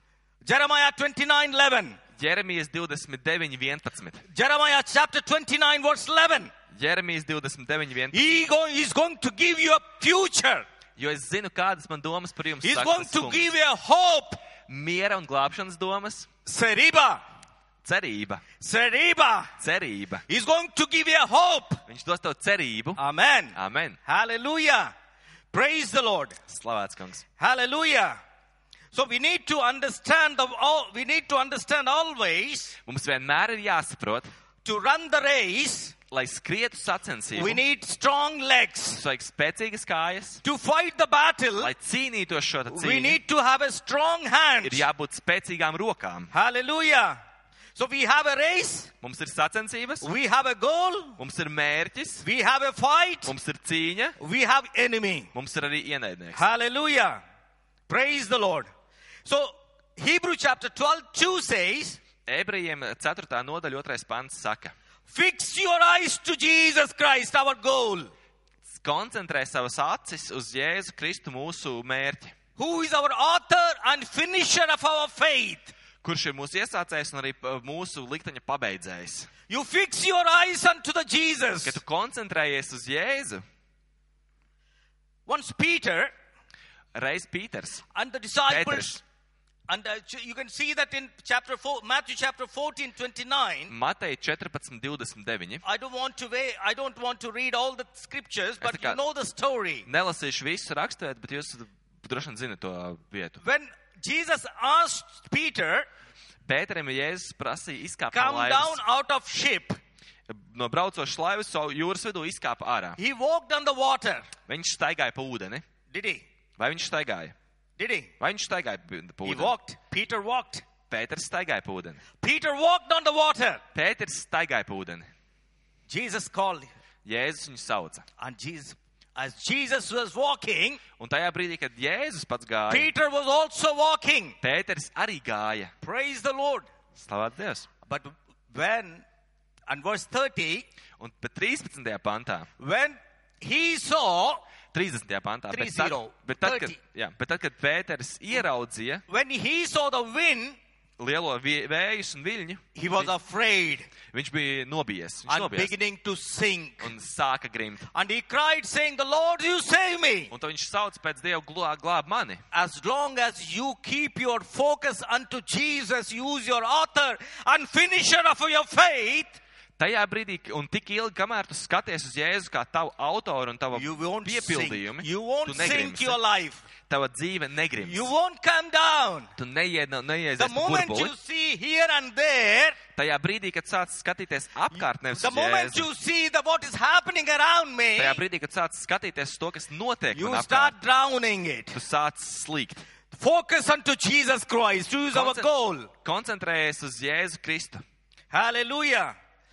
Jeremiah 29 11. Jeremijas 29, 11. Jeremiah chapter 29 verse 11. Jeremijas 29, 11. He go, is going to give you a future. Jo es zinu, kādas man domas par jums He's saka going tas to kungs. give you a hope. Miera un glābšanas domas, Seriba. cerība, Seriba. cerība. He's going to give you a hope. Viņš dos tev cerību. Amen. Amen. Hallelujah. Praise the Lord. Slavēts kungs. Hallelujah. So we need to understand the all we need to understand always Mums vienmēr ir jāsaprot, to run the race, lai skrietu sacensību. we need strong legs. Mums vajag spēcīgas kājas, To fight the battle, lai cīnītos šo te we cīņu. need to have a strong hand. Ir jābūt spēcīgām rokām. Hallelujah. So we have a race, Mums ir sacensības, we have a goal, mums ir mērķis, we have a fight, mums ir cīņa, we have enemy. mums ir arī ienaidnieks. Hallelujah. Praise the Lord. So Hebrew chapter 12 2 says, Ebrejiem 4. nodaļa 2. pants saka: Fix your eyes to Jesus Christ, our goal. Koncentrē savas acis uz Jēzu Kristu mūsu mērķi, who is our author and finisher of our faith. kurš ir mūsu iesācējs un arī p- mūsu likteņa pabeidzējs. You fix your eyes unto the Jesus. Kad tu koncentrējies uz Jēzu, Once Peter reiz Pīters, and the disciples, Pēters, and uh, you can see that in chapter four, Matthew chapter 14, 29. Matei 14, 29. I don't want to wait, I don't want to read all the scriptures, but tikai- you know the story. Nelasīšu visu raksturēt, bet jūs droši vien zinat to vietu. When Jesus asked Peter, Pēterim Jēzus prasīja izkāpt no, "Come down laivas, out of ship," no braucošas laivas, savu jūras vidū izkāpa ārā. he walked on the water. Viņš staigāja pa ūdeni. Did he? Vai viņš staigāja? Did he? Vai viņš staigāja pa pa He ūdeni? walked. Peter walked. Pēters staigāja pa ūdeni. Peter walked on the water. Pēters staigāja pa ūdeni. Jesus called Jēzus viņu sauca. And Jesus, as Jesus was walking, Un tajā brīdī, kad Jēzus pats gāja, Peter was also walking. Pēters arī gāja. Praise the Lord. Slavēt Dievs! But when, and verse 30, Un pat 13. pantā, when he saw, 30. pantā, bet tad, 30, bet tad, kad, 30. jā, bet tad, kad Pēters ieraudzīja when he saw the wind, lielo vi- vējus un viļņu, he was vi- afraid viņš bija nobijies. Viņš and nobijies beginning to sink. un sāka grimt. And he cried, saying, The Lord, you save me. Un tad viņš sauc pēc Dieva glāb, glāb mani. As long as you keep your focus unto Jesus, use your author and finisher of your faith, Tajā brīdī, un tik ilgi, kamēr tu skaties uz Jēzu kā tavu autoru un tavu you won't sink. piepildījumu, You tu won't sink negrimsi. your life. Tava dzīve negrims. You won't come down. Tu neied, nu, neies The moment burbuli. you see here and there, Tajā brīdī, kad sāc skatīties apkārt, nevis the uz moment Jēzu. you see the what is happening around me, Tajā brīdī, kad sāc skatīties uz to, kas notiek, you man start apkārt, drowning it. tu sāc slīgt. Focus unto Jesus Christ, who is our Koncen- goal. Koncentrējies uz Jēzu Kristu. Hallelujah.